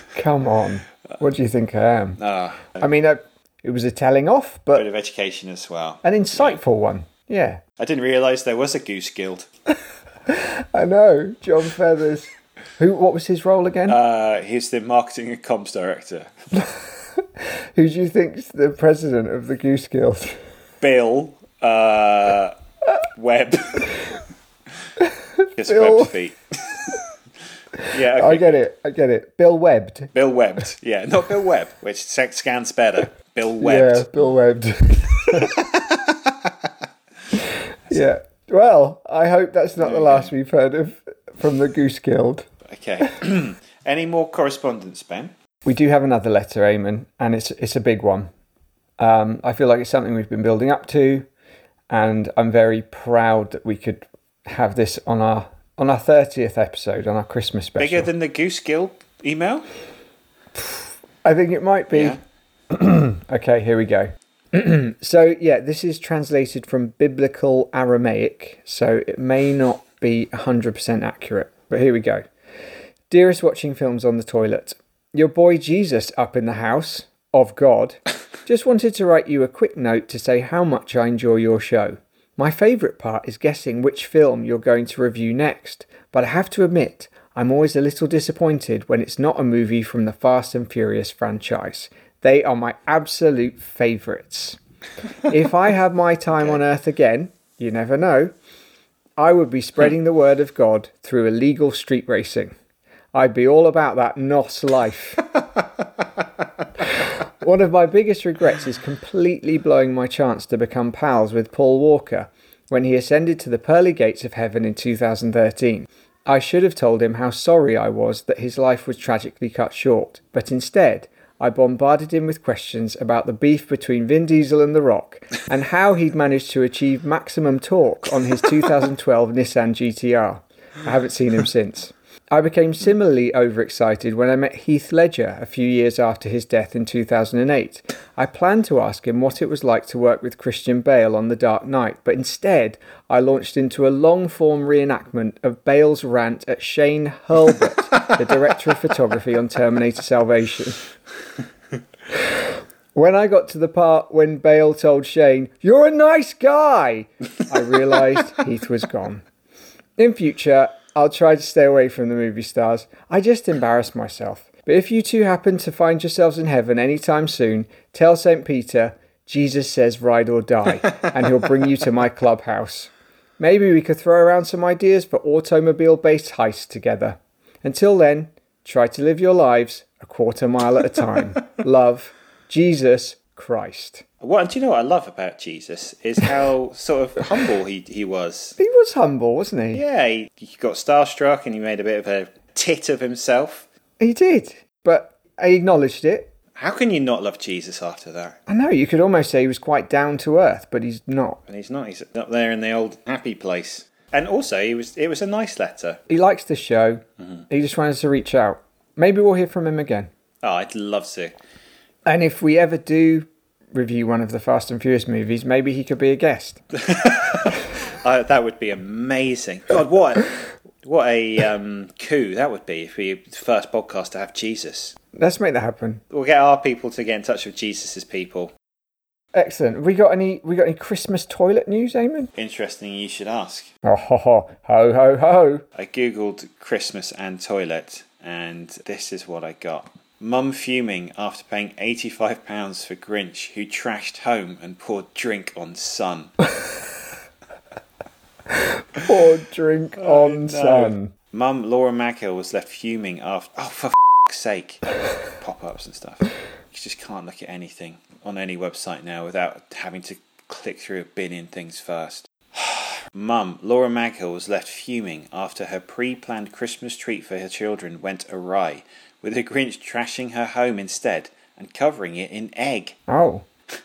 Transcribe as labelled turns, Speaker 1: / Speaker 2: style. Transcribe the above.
Speaker 1: come on. What do you think I am?
Speaker 2: ah, a
Speaker 1: I mean, I, it was a telling off,
Speaker 2: bit
Speaker 1: but
Speaker 2: of education as well.
Speaker 1: an insightful one. Yeah,
Speaker 2: I didn't realise there was a goose guild.
Speaker 1: I know, John Feathers. Who? What was his role again?
Speaker 2: Uh, he's the marketing and comms director.
Speaker 1: Who do you think's the president of the Goose Guild?
Speaker 2: Bill uh, Webb. His
Speaker 1: Bill.
Speaker 2: web feet. yeah, okay.
Speaker 1: I get it. I get it. Bill Webbed.
Speaker 2: Bill Webbed. Yeah, not Bill Webb, which se- scans better. Bill Webbed.
Speaker 1: Yeah, Bill Webbed. yeah. Well, I hope that's not the last we've heard of from the Goose Guild.
Speaker 2: Okay. Any more correspondence, Ben?
Speaker 1: We do have another letter, Eamon, and it's it's a big one. Um, I feel like it's something we've been building up to, and I'm very proud that we could have this on our on our thirtieth episode on our Christmas special.
Speaker 2: Bigger than the Goose Guild email?
Speaker 1: I think it might be.
Speaker 2: Yeah.
Speaker 1: Okay, here we go. so, yeah, this is translated from Biblical Aramaic, so it may not be 100% accurate, but here we go. Dearest watching films on the toilet, your boy Jesus up in the house of God just wanted to write you a quick note to say how much I enjoy your show. My favourite part is guessing which film you're going to review next, but I have to admit, I'm always a little disappointed when it's not a movie from the Fast and Furious franchise. They are my absolute favourites. if I had my time on earth again, you never know, I would be spreading the word of God through illegal street racing. I'd be all about that NOS life. One of my biggest regrets is completely blowing my chance to become pals with Paul Walker when he ascended to the pearly gates of heaven in 2013. I should have told him how sorry I was that his life was tragically cut short, but instead, I bombarded him with questions about the beef between Vin Diesel and The Rock and how he'd managed to achieve maximum torque on his 2012 Nissan GTR. I haven't seen him since. I became similarly overexcited when I met Heath Ledger a few years after his death in 2008. I planned to ask him what it was like to work with Christian Bale on The Dark Knight, but instead I launched into a long form reenactment of Bale's rant at Shane Hurlbut, the director of photography on Terminator Salvation. When I got to the part when Bale told Shane, You're a nice guy, I realised Heath was gone. In future, I'll try to stay away from the movie stars. I just embarrass myself. But if you two happen to find yourselves in heaven anytime soon, tell St. Peter, Jesus says ride or die, and he'll bring you to my clubhouse. Maybe we could throw around some ideas for automobile based heists together. Until then, try to live your lives a quarter mile at a time. Love, Jesus Christ.
Speaker 2: What do you know? What I love about Jesus is how sort of humble he he was.
Speaker 1: He was humble, wasn't he?
Speaker 2: Yeah, he, he got starstruck and he made a bit of a tit of himself.
Speaker 1: He did, but he acknowledged it.
Speaker 2: How can you not love Jesus after that?
Speaker 1: I know you could almost say he was quite down to earth, but he's not.
Speaker 2: And he's not. He's up there in the old happy place. And also, he was. It was a nice letter.
Speaker 1: He likes the show. He just wanted to reach out. Maybe we'll hear from him again.
Speaker 2: Oh, I'd love to.
Speaker 1: And if we ever do review one of the Fast and Furious movies, maybe he could be a guest.
Speaker 2: I, that would be amazing. God, what a, what a um, coup that would be if we the first podcast to have Jesus.
Speaker 1: Let's make that happen.
Speaker 2: We'll get our people to get in touch with Jesus's people.
Speaker 1: Excellent. We got any? We got any Christmas toilet news, Eamon?
Speaker 2: Interesting, you should ask.
Speaker 1: Oh ho ho ho ho ho!
Speaker 2: I googled Christmas and toilet, and this is what I got. Mum fuming after paying £85 for Grinch, who trashed home and poured drink on son.
Speaker 1: Pour drink on son.
Speaker 2: Mum Laura Maghill was left fuming after. Oh, for f's sake. Pop ups and stuff. You just can't look at anything on any website now without having to click through a billion things first. Mum Laura Maghill was left fuming after her pre planned Christmas treat for her children went awry, with the Grinch trashing her home instead and covering it in egg.
Speaker 1: Oh,